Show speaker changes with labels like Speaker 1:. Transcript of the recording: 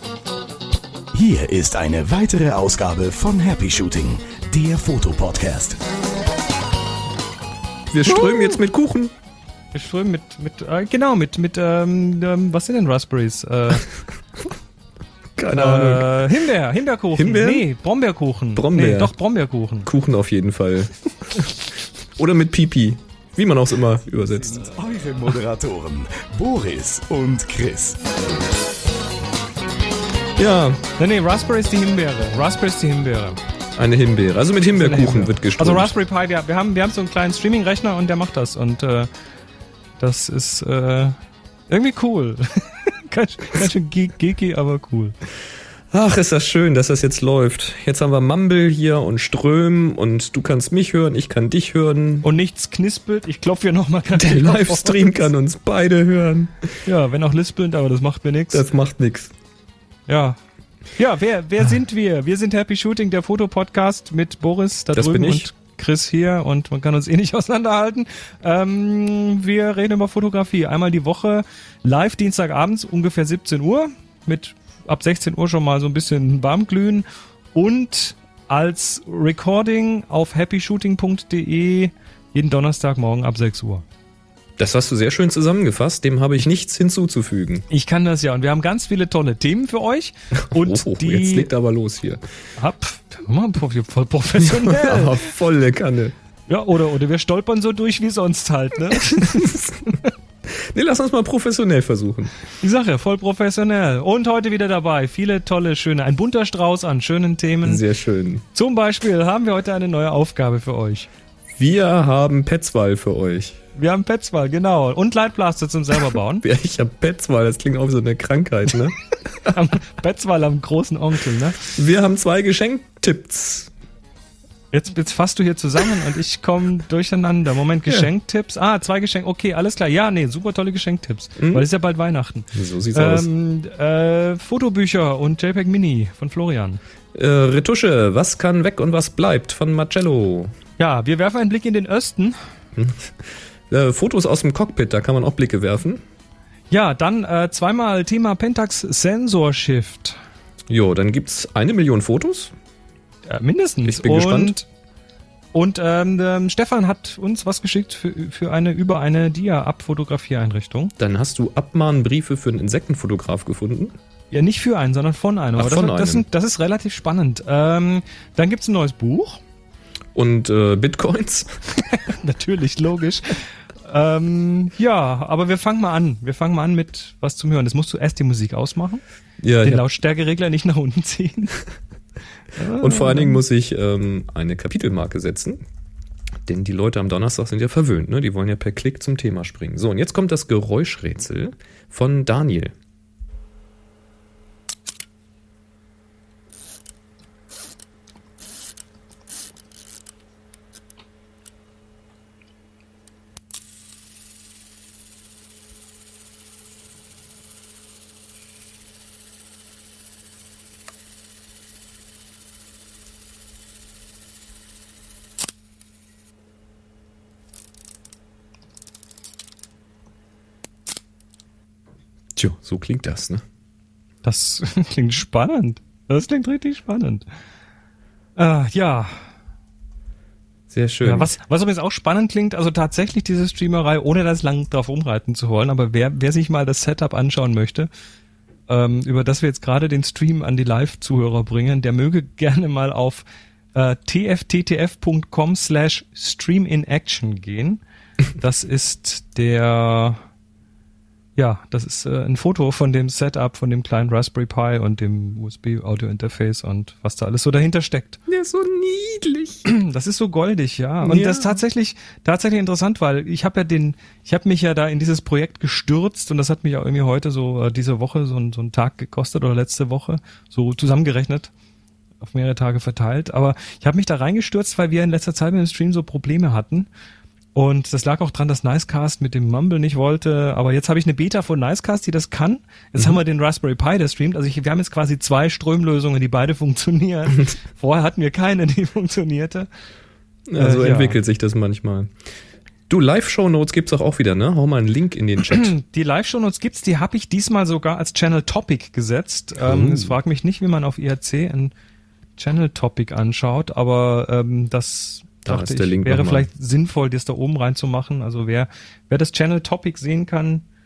Speaker 1: Hier ist eine weitere Ausgabe von Happy Shooting, der Fotopodcast.
Speaker 2: Wir strömen jetzt mit Kuchen.
Speaker 3: Wir strömen mit, mit äh, genau, mit, mit, ähm, ähm, was sind denn Raspberries? Äh,
Speaker 2: Keine Ahnung.
Speaker 3: äh, Himbeer, Himbeerkuchen.
Speaker 2: Himbeeren?
Speaker 3: Nee, Brombeerkuchen.
Speaker 2: Brombeer.
Speaker 3: Nee, doch, Brombeerkuchen.
Speaker 2: Kuchen auf jeden Fall. Oder mit Pipi. Wie man auch es immer übersetzt.
Speaker 1: Eure Moderatoren Boris und Chris.
Speaker 2: Ja,
Speaker 3: Nee, nee, Raspberry ist die Himbeere. Raspberry ist die Himbeere.
Speaker 2: eine Himbeere. Also mit Himbeerkuchen
Speaker 3: Himbeere.
Speaker 2: wird geströmt.
Speaker 3: Also Raspberry Pi, wir, wir, haben, wir haben so einen kleinen Streaming-Rechner und der macht das. Und äh, das ist äh, irgendwie cool. ganz, ganz schön geek, geeky, aber cool.
Speaker 2: Ach, ist das schön, dass das jetzt läuft. Jetzt haben wir Mumble hier und Ström und du kannst mich hören, ich kann dich hören.
Speaker 3: Und nichts knispelt. Ich klopfe hier nochmal ganz
Speaker 2: Der Livestream kann uns beide hören.
Speaker 3: Ja, wenn auch lispelnd, aber das macht mir nichts.
Speaker 2: Das macht nix.
Speaker 3: Ja. Ja, wer, wer sind wir? Wir sind Happy Shooting, der Fotopodcast mit Boris da
Speaker 2: Das
Speaker 3: drüben
Speaker 2: bin ich.
Speaker 3: und Chris hier und man kann uns eh nicht auseinanderhalten. Ähm, wir reden über Fotografie. Einmal die Woche live Dienstagabends ungefähr 17 Uhr mit ab 16 Uhr schon mal so ein bisschen warmglühen und als Recording auf happyshooting.de jeden Donnerstagmorgen ab 6 Uhr.
Speaker 2: Das hast du sehr schön zusammengefasst, dem habe ich nichts hinzuzufügen.
Speaker 3: Ich kann das ja und wir haben ganz viele tolle Themen für euch und
Speaker 2: oh,
Speaker 3: die
Speaker 2: jetzt legt aber los hier.
Speaker 3: Hab, mal, voll professionell.
Speaker 2: Aber volle Kanne.
Speaker 3: Ja, oder, oder wir stolpern so durch wie sonst halt, ne?
Speaker 2: Nee, lass uns mal professionell versuchen.
Speaker 3: Ich sag ja, voll professionell. Und heute wieder dabei. Viele tolle, schöne, ein bunter Strauß an schönen Themen.
Speaker 2: Sehr schön.
Speaker 3: Zum Beispiel haben wir heute eine neue Aufgabe für euch.
Speaker 2: Wir haben Petzwal für euch.
Speaker 3: Wir haben Petzwal, genau. Und Leitplaster zum selber bauen.
Speaker 2: Ja, Ich habe Petzwal, das klingt auch wie so eine Krankheit, ne?
Speaker 3: Am Petzwal am großen Onkel, ne?
Speaker 2: Wir haben zwei Geschenktipps.
Speaker 3: Jetzt, jetzt fasst du hier zusammen und ich komme durcheinander. Moment,
Speaker 2: Ja.
Speaker 3: Geschenktipps. Ah, zwei Geschenk. Okay, alles klar. Ja, nee, super tolle Geschenktipps.
Speaker 2: Mhm.
Speaker 3: Weil es ist ja bald Weihnachten.
Speaker 2: So sieht's aus.
Speaker 3: Ähm, äh, Fotobücher und JPEG Mini von Florian.
Speaker 2: Äh, Retusche, was kann weg und was bleibt von Marcello.
Speaker 3: Ja, wir werfen einen Blick in den Osten.
Speaker 2: Äh, Fotos aus dem Cockpit, da kann man auch Blicke werfen.
Speaker 3: Ja, dann äh, zweimal Thema Pentax Sensor Shift.
Speaker 2: Jo, dann gibt's eine Million Fotos.
Speaker 3: Äh, mindestens.
Speaker 2: Ich bin
Speaker 3: und,
Speaker 2: gespannt.
Speaker 3: Und ähm, ähm, Stefan hat uns was geschickt für, für eine über eine Dia-Abfotografiereinrichtung.
Speaker 2: Dann hast du Abmahnbriefe für einen Insektenfotograf gefunden.
Speaker 3: Ja, nicht für einen, sondern von einem.
Speaker 2: Ach,
Speaker 3: Aber
Speaker 2: von
Speaker 3: das, das,
Speaker 2: einem.
Speaker 3: sind, das ist relativ spannend. Ähm, dann gibt's ein neues Buch.
Speaker 2: Und äh, Bitcoins.
Speaker 3: Natürlich, logisch. Ähm, ja, aber wir fangen mal an. Wir fangen mal an mit was zum Hören. Das musst du erst die Musik ausmachen,
Speaker 2: Ja,
Speaker 3: den
Speaker 2: ja.
Speaker 3: Lautstärkeregler nicht nach unten ziehen.
Speaker 2: Und vor allen Dingen muss ich ähm, eine Kapitelmarke setzen. Denn die Leute am Donnerstag sind ja verwöhnt, ne? Die wollen ja per Klick zum Thema springen. So, und jetzt kommt das Geräuschrätsel von Daniel. Tja, so klingt das, ne?
Speaker 3: Das klingt spannend. Das klingt richtig spannend. Äh, ja.
Speaker 2: Sehr schön.
Speaker 3: ja was, was übrigens auch spannend klingt, also tatsächlich diese Streamerei, ohne das lang drauf umreiten zu wollen, aber wer, wer sich mal das Setup anschauen möchte, ähm, über das wir jetzt gerade den Stream an die Live-Zuhörer bringen, der möge gerne mal auf äh, tfttf.com slash stream in action gehen. Das ist der, ja, das ist äh, ein Foto von dem Setup, von dem kleinen Raspberry Pi und dem USB-Audio-Interface und was da alles so dahinter steckt.
Speaker 2: Der ist so niedlich.
Speaker 3: Das ist so goldig, ja. Und
Speaker 2: Ja.
Speaker 3: das ist tatsächlich, tatsächlich interessant, weil ich habe ja den, ich habe mich ja da in dieses Projekt gestürzt und das hat mich auch irgendwie heute so äh, diese Woche so, so einen Tag gekostet oder letzte Woche so zusammengerechnet auf mehrere Tage verteilt. Aber ich habe mich da reingestürzt, weil wir in letzter Zeit mit dem Stream so Probleme hatten Und das lag auch dran, dass Nicecast mit dem Mumble nicht wollte. Aber jetzt habe ich eine Beta von Nicecast, die das kann. Jetzt mhm. haben wir den Raspberry Pi, der streamt. Also ich, wir haben jetzt quasi zwei Strömlösungen, die beide funktionieren. Vorher hatten wir keine, die funktionierte.
Speaker 2: Ja, so äh, entwickelt ja. sich das manchmal. Du, Live-Show-Notes gibt's auch, auch wieder, ne? Hau mal einen Link in den Chat.
Speaker 3: Die Live-Show-Notes gibt's, die habe ich diesmal sogar als Channel-Topic gesetzt. Oh. Ähm, es fragt mich nicht, wie man auf IRC ein Channel-Topic anschaut, aber ähm, das da dachte ich, Link wäre vielleicht sinnvoll, das da oben reinzumachen. Also wer, wer das Channel-Topic sehen kann,